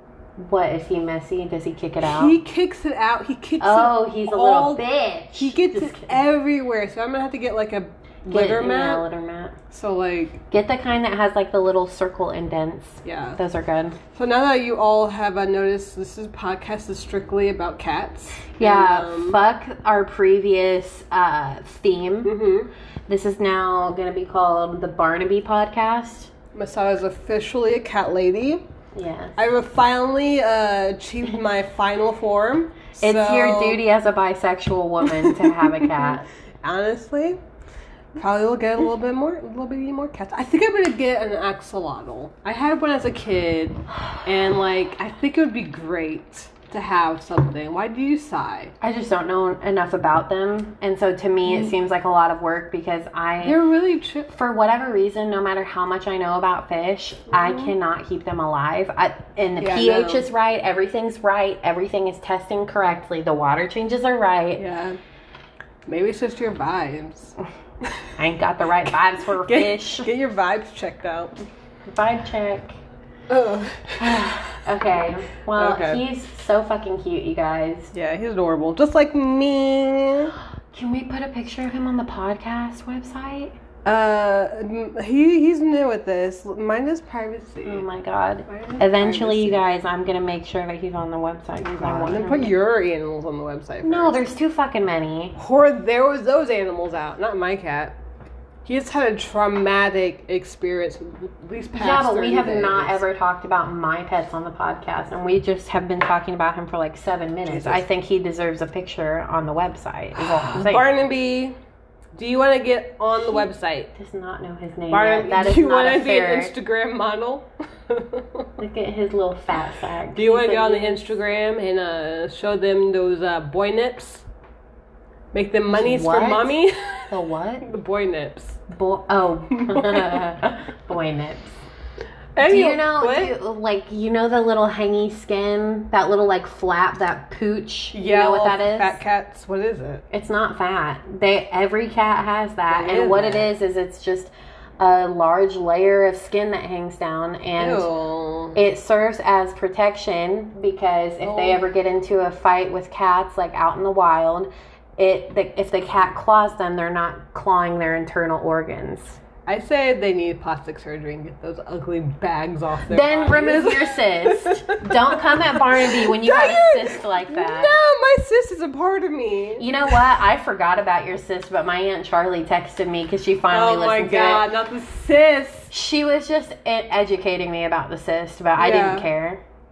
What is he messy? Does he kick it out? He kicks it out. He kicks oh, it he's a all- little bitch. He gets Just it kidding. everywhere. So I'm gonna have to get like a Get- litter yeah, mat. litter mat. So like Get the kind that has like the little circle indents. yeah. Those are good. So now that you all have uh, noticed, this is podcast is strictly about cats. Yeah, And, um, fuck our previous uh, theme. mhm. This is now going to be called the Barnaby Podcast. Masada is officially a cat lady. Yeah. I have finally uh, achieved my final form. It's your so- duty as a bisexual woman to have a cat. Honestly, probably will get a little bit more, a little bit more cats. I think I'm gonna get an axolotl. I had one as a kid, and like I think it would be great to have something. Why do you sigh? I just don't know enough about them. And so to me, it seems like a lot of work because I. They're really tri- for whatever reason, no matter how much I know about fish, I cannot keep them alive. I, and the Mm-hmm. Yeah, I pH know. is right, everything's right, everything is testing correctly, the water changes are right. yeah. Maybe it's just your vibes. I ain't got the right vibes for a Get, fish. get your vibes checked out. Vibe check. Oh, Okay. Well, Okay. he's so fucking cute, you guys. yeah, he's adorable, just like me. Can we put a picture of him on the podcast website? Uh, m- he he's new at this. Mind his privacy. Oh my god. Mind his Eventually, you privacy. guys, I'm gonna make sure that he's on the website. 'cause I God, want then him. put your animals on the website. no, first. there's too fucking many. Pour there was those animals out, not my cat. He just had a traumatic experience these past. Yeah, but we 30 have not days. ever talked about my pets on the podcast, and we just have been talking about him for like seven minutes. I think he deserves a picture on the website. Is all I'm saying. Barnaby, do you want to get on the website? does not know his name. Barnaby, yet. That is do you not want a to be fair. an Instagram model? Look at his little fat sack. do you want to He's get on the like- Instagram and uh, show them those uh, boy nips? Make them monies What? for mommy. The what? the boy nips. Boy, oh, boy nips. Do Anyway, you know, what? do you, like, you know the little hangy skin, that little like flap, that pooch. yeah, you know what little that is? Fat cats. What is it? It's not fat. They every cat has that, It and is what it that. is is it's just a large layer of skin that hangs down, and Ew. it serves as protection because if they Oh. ever get into a fight with cats, like out in the wild, it the, if the cat claws them, they're not clawing their internal organs. I say they need plastic surgery and get those ugly bags off their Then bodies. remove your cyst. Don't come at Barnaby when you have a Dang it! cyst like that. No, my sis is a part of me. You know what? I forgot about your cyst, but my aunt Charlie texted me because she finally oh my listened to it. god, not the sis. She was just e- educating me about the cyst, but I Yeah. didn't care.